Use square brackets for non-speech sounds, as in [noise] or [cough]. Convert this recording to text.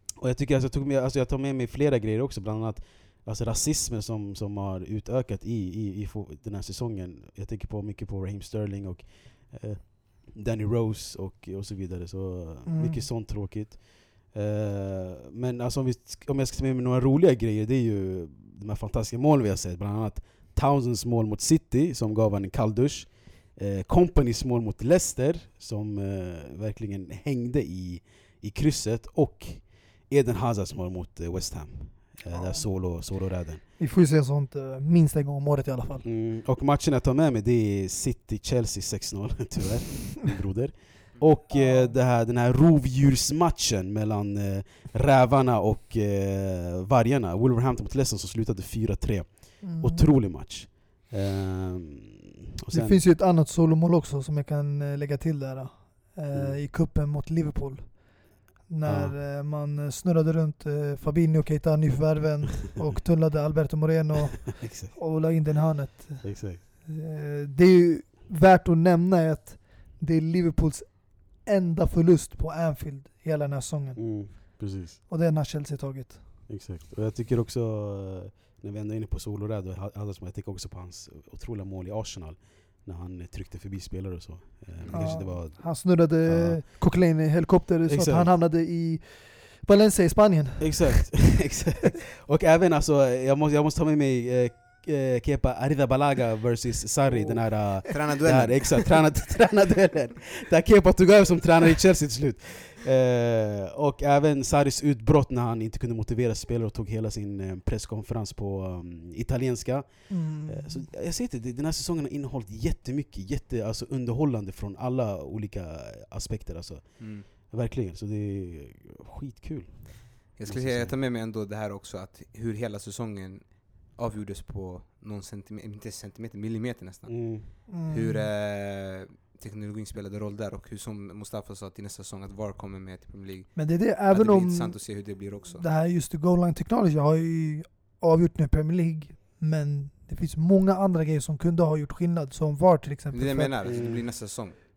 och jag tycker alltså, jag, tog med, alltså, jag tar med mig flera grejer också, bland annat alltså, rasismen som, som har utökat i, i, i den här säsongen. Jag tänker på mycket på Raheem Sterling och eh, Danny Rose och, och så vidare. Så Mm. mycket sånt tråkigt. Eh, men alltså, om, vi, om jag ska ta med mig några roliga grejer, det är ju de här fantastiska målen vi har sett. Bland annat Townsends mål mot City som gav han en kalldusch. Eh, Companys mål mot Leicester som eh, verkligen hängde i, i krysset. Och Eden Hazards mål mot eh, West Ham. Ja. Där solo, soloräden. Vi får ju se sånt eh, minst en gång om året i alla fall. Mm, och matchen jag tar med mig det är City-Chelsea 6-0, [laughs] tyvärr, min broder. Och eh, det här, den här rovdjursmatchen mellan eh, rävarna och eh, vargarna. Wolverhampton mot Leicester som slutade 4-3. Mm. Otrolig match. Ehm, och Det finns ju ett annat solomål också som jag kan lägga till där. eh, Mm. I kuppen mot Liverpool. När eh, man snurrade runt eh, Fabinho, Keita, nyförvärven [laughs] och tullade Alberto Moreno [laughs] och la in den hörnet. exakt. Eh, Det är ju värt att nämna att det är Liverpools enda förlust på Anfield hela den här säsongen. Mm, precis, Och den har Chelsea tagit. exakt. Och jag tycker också, när vi ändå är inne på och mål, jag tänker också på hans otroliga mål i Arsenal. När han eh, tryckte förbi spelare och så. Eh, Ja. det var Han snurrade ja. Coquelin i helikopter så Exakt. att han hamnade i Valencia i Spanien. Exakt, [laughs] exakt. Och även alltså, jag måste, jag måste ta med mig eh, eh, Kepa Arrizabalaga vs Sarri, den här... Uh, där, Tränarduellen. exakt, [laughs] tränarduellen. Där Kepa tog över som tränare i Chelsea till slut. Eh, och även Sarris utbrott när han inte kunde motivera spelare och tog hela sin eh, presskonferens på um, italienska. Mm. Eh, Så jag säger inte, den här säsongen har innehållit jättemycket, jätte, alltså underhållande från alla olika aspekter. Alltså. Mm. Verkligen, så det är skitkul. Jag skulle säga, jag tar med mig ändå det här också att hur hela säsongen avgjordes på någon centimeter, inte centimeter, millimeter nästan. Mm. Mm. Hur eh, teknologin spelade roll där och hur som Mustafa sa till nästa säsong att VAR kommer med till Premier League. Men det är det, det även blir om intressant att se hur det blir också. det här just goal line technology har ju avgjort nu Premier League. Men det finns många andra grejer som kunde ha gjort skillnad, som VAR till Det exempel. är det jag menar, alltså, det Mm. blir nästa säsong.